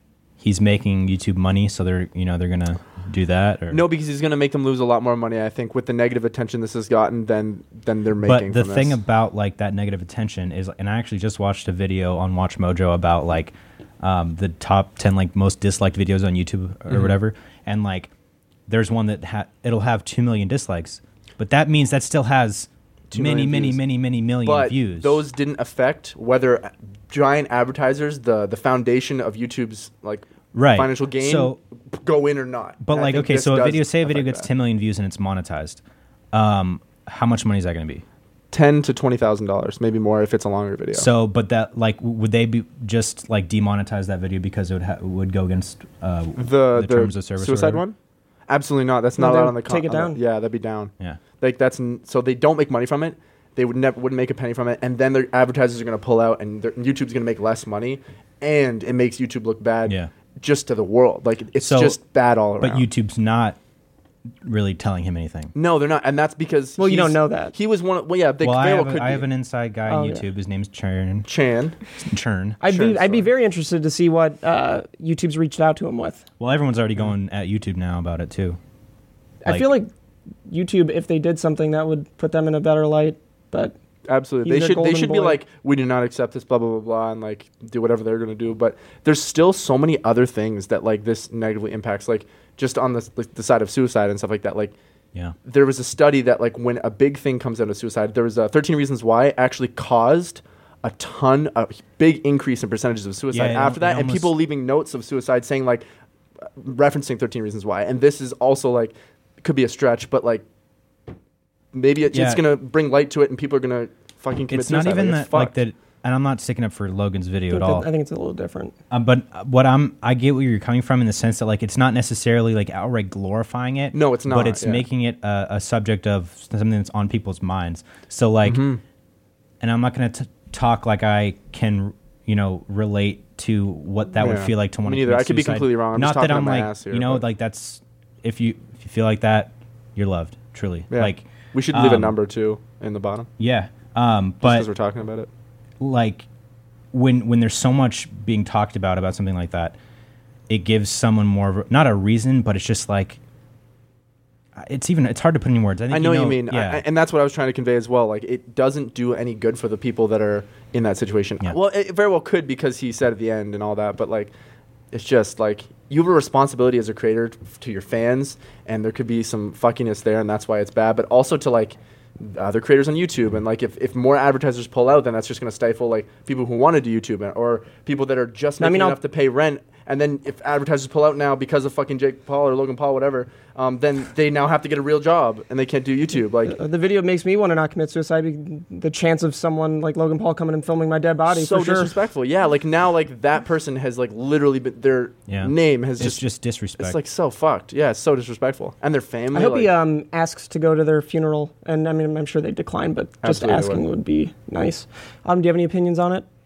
he's making YouTube money, so they're you know they're gonna do that? Or no, because he's gonna make them lose a lot more money. I think with the negative attention this has gotten, then then they're making. but the from thing this. about like that negative attention is, and I actually just watched a video on Watch Mojo about like um, the top ten like most disliked videos on YouTube Mm-hmm. or whatever, and like there's one that ha- it'll have two million dislikes, but that means that still has many, million many, views. many, many million but views. those didn't affect whether giant advertisers, the the foundation of YouTube's like Right. financial gain, So- go in or not. But And I like, think okay, this so a does video, say a video affect gets that. 10 million views and it's monetized, um, how much money is that going to be? ten to twenty thousand dollars, maybe more if it's a longer video. So, but that like, w- would they be just like demonetize that video because it would ha- would go against uh, the the, terms of service or suicide whatever? one, absolutely not. That's No, not they allowed would on the take it on the- down. yeah, that'd be down. Yeah, Like that's n- so they don't make money from it. They would never wouldn't make a penny from it, and then their advertisers are going to pull out, and their, YouTube's going to make less money, and it makes YouTube look bad. Yeah. Just to the world, like it's So- just bad all around. but YouTube's not really telling him anything. No, they're not, and that's because Well, you he's- don't know that. he was one. Of, well, yeah, they well, I very well have, could a, I be. have an inside guy on Oh, yeah. YouTube. His name's Churn. Chan. Churn. I'd Sure, be, I'd be sorry. very interested to see what uh, YouTube's reached out to him with. Well, everyone's already Mm-hmm. going at YouTube now about it too. I feel like YouTube, if they did something, that would put them in a better light. But Absolutely, He's they their should. They golden should be boy. like, we do not accept this, blah blah blah blah, and like do whatever they're gonna do. But there's still so many other things that like this negatively impacts, like just on the like, the side of suicide and stuff like that. Like yeah. there was a study that like when a big thing comes out of suicide, there was uh, 13 Reasons Why actually caused a ton, a big increase in percentages of suicide Yeah, it after al- that, it and people almost- leaving notes of suicide saying like uh, referencing 13 Reasons Why, and this is also like could be a stretch, but like maybe it, Yeah. it's gonna bring light to it, and people are gonna fucking commit It's not suicide. even like, that it's like fucked. that. And I'm not sticking up for Logan's I video think, at all. that- I think it's a little different. Um, but uh, what I'm, I get where you're coming from in the sense that like it's not necessarily like outright glorifying it. No, it's not, But it's yeah. making it a, a subject of something that's on people's minds. So like, Mm-hmm. and I'm not gonna t- talk like I can, you know, relate to what that would Yeah. feel like to Me want to. neither. commit I could be suicide. completely wrong. I'm not just that talking out I'm my like, ass here, you know, but- like that's if you if you feel like that, you're loved truly. Yeah. Like we should leave a um, number too in the bottom, Yeah. Um, just but because we're talking about it. like when when there's so much being talked about about something like that it gives someone more of a, not a reason but it's just like it's even it's hard to put in words i, think I know you, mean, I- yeah I, and that's what I was trying to convey as well. Like, it doesn't do any good for the people that are in that situation. Yeah. Well, it very well could because he said at the end and all that, but like, it's just like you have a responsibility as a creator t- to your fans, and there could be some fuckiness there, and that's why it's bad. But also to like other creators on YouTube, and like if, if more advertisers pull out, then that's just going to stifle like people who want to do YouTube and- or people that are just I making mean, I'll- enough to pay rent. And then if advertisers pull out now because of fucking Jake Paul or Logan Paul, whatever, um, then they now have to get a real job and they can't do YouTube. Like Uh, the video makes me want to not commit suicide. be- The chance of someone like Logan Paul coming and filming my dead body so for sure. disrespectful. Yeah, like now like that person has like literally been their Yeah. name has it's just, just, disrespect it's like so fucked. Yeah, it's so disrespectful. And their family. I hope he like- um, asks to go to their funeral, and I mean I'm sure they decline, but just Absolutely asking would. would. be nice. Um, do you have any opinions on it?